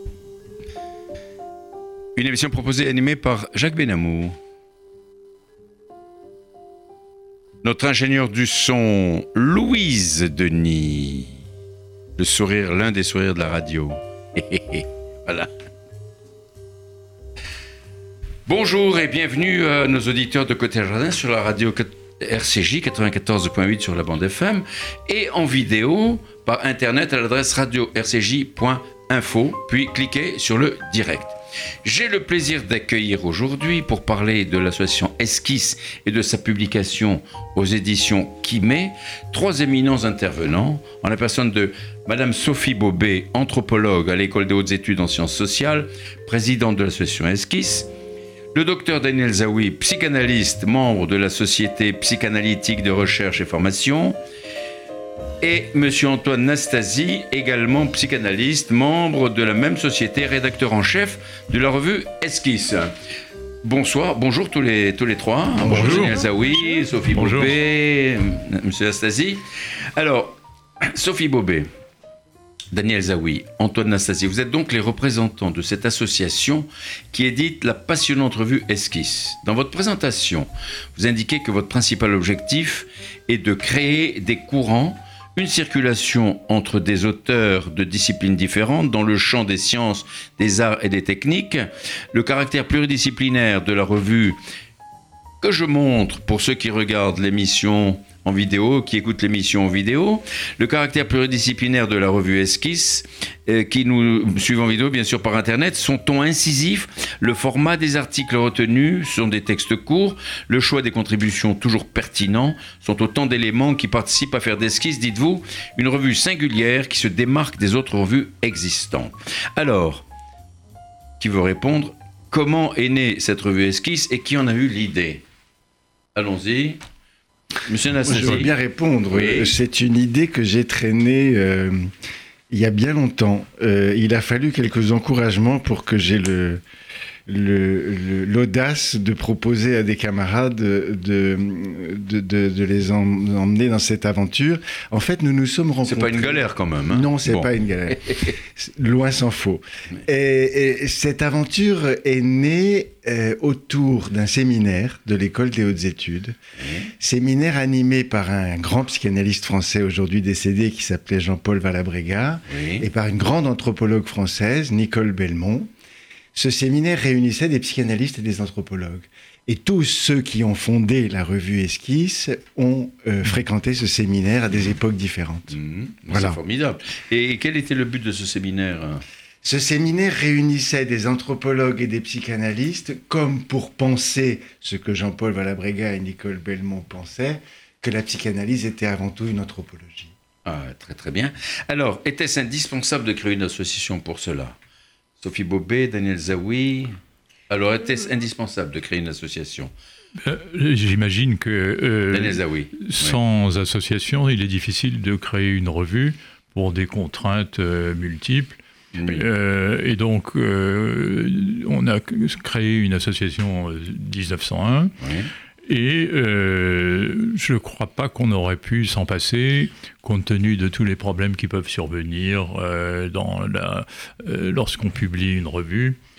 Une émission proposée et animée par Jacques Benamou. Notre ingénieur du son, Louise Denis. Le sourire, l'un des sourires de la radio. voilà. Bonjour et bienvenue à nos auditeurs de Côté Jardin sur la radio RCJ 94.8 sur la bande FM et en vidéo par internet à l'adresse radio-rcj.info, puis cliquez sur le direct. J'ai le plaisir d'accueillir aujourd'hui pour parler de l'association Esquisse et de sa publication aux éditions Kimé trois éminents intervenants en la personne de Madame Sophie Bobet, anthropologue à l'école des hautes études en sciences sociales, présidente de l'association Esquisse, le docteur Daniel Zawi, psychanalyste, membre de la Société psychanalytique de recherche et formation, et M. Antoine Nastasi, également psychanalyste, membre de la même société, rédacteur en chef de la revue Esquisse. Bonsoir, bonjour tous les, tous les trois. Bonjour. Daniel Zawi, Sophie Bobet, M. Nastasi. Alors, Sophie Bobet, Daniel Zawi, Antoine Nastasi, vous êtes donc les représentants de cette association qui édite la passionnante revue Esquisse. Dans votre présentation, vous indiquez que votre principal objectif est de créer des courants, une circulation entre des auteurs de disciplines différentes dans le champ des sciences, des arts et des techniques, le caractère pluridisciplinaire de la revue que je montre pour ceux qui regardent l'émission en vidéo, qui écoutent l'émission en vidéo, le caractère pluridisciplinaire de la revue Esquisse, euh, qui nous suivent en vidéo, bien sûr par Internet, son ton incisif, le format des articles retenus sont des textes courts, le choix des contributions toujours pertinents, sont autant d'éléments qui participent à faire d'Esquisse, dites-vous, une revue singulière qui se démarque des autres revues existantes. Alors, qui veut répondre? Comment est née cette revue Esquisse et qui en a eu l'idée? Allons-y. Monsieur Nassasi. Je veux bien répondre. Oui. C'est une idée que j'ai traînée euh, il y a bien longtemps. Euh, il a fallu quelques encouragements pour que j'ai le- l'audace de proposer à des camarades de, de, de- de les em- emmener dans cette aventure. En fait, nous nous sommes rencontrés. C'est pas une galère quand même. hein Non, c'est Bon. pas une galère. Loin s'en faut. Et, et cette aventure est née euh, autour d'un séminaire de l'école des hautes études. Séminaire animé par un grand psychanalyste français aujourd'hui décédé qui s'appelait Jean-Paul Valabrega et par une grande anthropologue française, Nicole Belmont. Ce séminaire réunissait des psychanalystes et des anthropologues. Et tous ceux qui ont fondé la revue Esquisse ont euh, fréquenté ce séminaire à des époques différentes. Mhm. Voilà. C'est formidable. Et quel était le but de ce séminaire hein? Ce séminaire réunissait des anthropologues et des psychanalystes comme pour penser ce que Jean-Paul Valabrega et Nicole Belmont pensaient, que la psychanalyse était avant tout une anthropologie. ah, Très très bien. Alors, était-ce indispensable de créer une association pour cela? Sophie Bobet, Daniel Zawi. Alors, était-ce indispensable de créer une association? Euh, J'imagine que euh, Daniel Zawi. sans association, il est difficile de créer une revue pour des contraintes euh, multiples. Oui. Euh, et donc, on a créé une association en 1901. Oui. Et euh, je ne crois pas qu'on aurait pu s'en passer, compte tenu de tous les problèmes qui peuvent survenir euh, euh, lorsqu'on publie une revue.